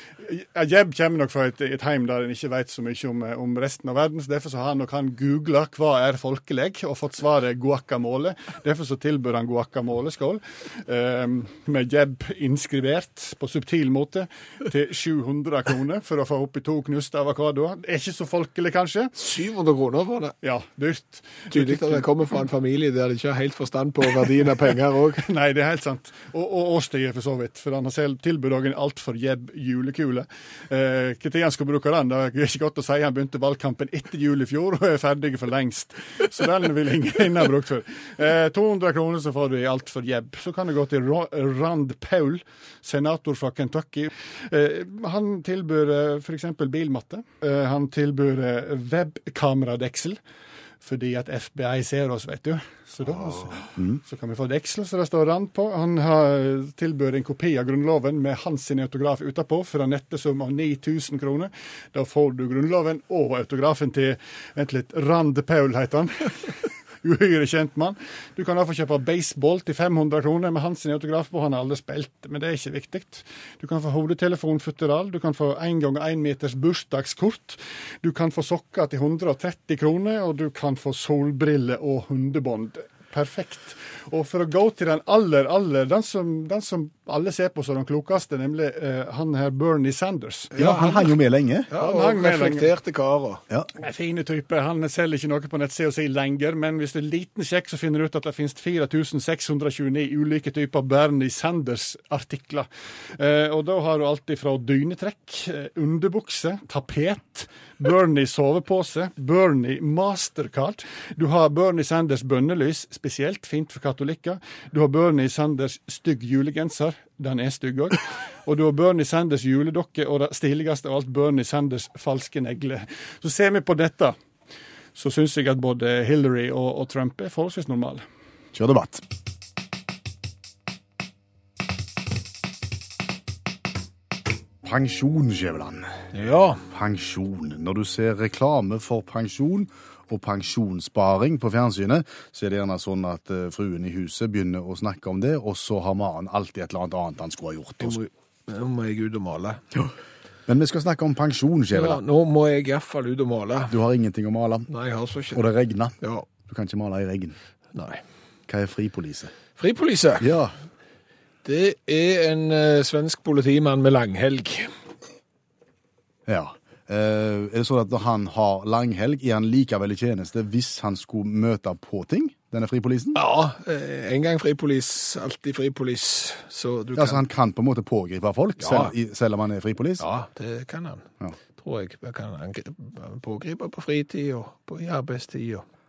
Ja, Jeb kommer nok fra et, et heim der en ikke vet så mye om, eh, om resten av verden. så Derfor så har han nok han googla 'hva er folkeleg?' og fått svaret 'guacamole'. Derfor så tilbød han guacamoleskål eh, med Jeb inskrivert på subtil måte til 700 kroner for å få oppi to knuste avokadoer. Det er ikke så folkelig, kanskje. 700 kroner for det. Ja, dyrt. Tydelig at det kommer fra en familie der de ikke har helt forstand på verdien av penger òg. Nei, det er helt sant. Og, og årstiden, for så vidt. For han har selv tilbudt òg en altfor gjebb julekule. Eh, Når han skal bruke den, det er ikke godt å si. Han begynte valgkampen etter jul i fjor og er ferdig for lengst. Så den vil ingen ha brukt for. Eh, 200 kroner så får du i altfor gjebb. Så kan du gå til Ro- Rand Paul, senator fra Kentucky. Eh, han tilbyr eh, for eksempel bilmatte. Eh, han tilbyr eh, webkameradeksel fordi at FBI ser oss, vet du. Så da så, så kan vi få deksel, så det står Rand på. Han har tilbød en kopi av Grunnloven med hans sin autograf utapå for en nettesum av 9000 kroner. Da får du Grunnloven og autografen til Vent litt, Rand Paul heter han. Uhyre kjent mann. Du kan iallfall kjøpe baseball til 500 kroner med hans sin autograf på. Han har aldri spilt, men det er ikke viktig. Du kan få hodetelefon futteral, du kan få én gang én meters bursdagskort. Du kan få sokker til 130 kroner, og du kan få solbriller og hundebånd. Perfekt. Og for å gå til den aller, aller Den som, den som alle ser på som den klokeste, nemlig eh, han her Bernie Sanders. Ja, han hang jo med lenge. Ja, Han hang og med lenge. reflekterte karer. Ja. En fine type. Han selger ikke noe på nettsida si lenger, men hvis det er en liten sjekk, så finner du ut at det finnes 4629 ulike typer Bernie Sanders-artikler. Eh, og da har du alt ifra dynetrekk, eh, underbukse, tapet, Bernie sovepose, Bernie mastercard. Du har Bernie Sanders bønnelys, spesielt fint for katolikker. Du har Bernie Sanders stygg julegenser. Den er stygg òg. Og du har Bernie Sanders juledokke, og det stiligste av alt Bernie Sanders falske negler. Så ser vi på dette, så syns jeg at både Hillary og, og Trump er forholdsvis normale. Kjør debatt. Pensjon, Skjæveland. Ja. Pensjon. Når du ser reklame for pensjon og pensjonssparing på fjernsynet, så er det gjerne sånn at eh, fruen i huset begynner å snakke om det, og så har mannen alltid et eller annet annet han skulle ha gjort. Nå må- Nå må jeg ut og male. Men vi skal snakke om pensjon, Ja, Skjæveland. nå må jeg iallfall ut og male. Du har ingenting å male, Nei, jeg har så og ikke det regner. Ja, Du kan ikke male i regn. nei. Hva er fripolise? Fripolise. Ja, Det er en eh, svensk politimann med langhelg. Ja. Eh, er det sånn at når han har langhelg, er han likevel i tjeneste hvis han skulle møte på ting? Denne fripolisen? Ja, eh, en gang fripolis, alltid fripolis. Så du Altså kan Han kan på en måte pågripe folk, Ja. selv, i, selv om han er fripolis? Ja, det kan han. Ja. Tror jeg. Jeg Kan angripe, pågripe på fritid og på, i arbeidstid. Og.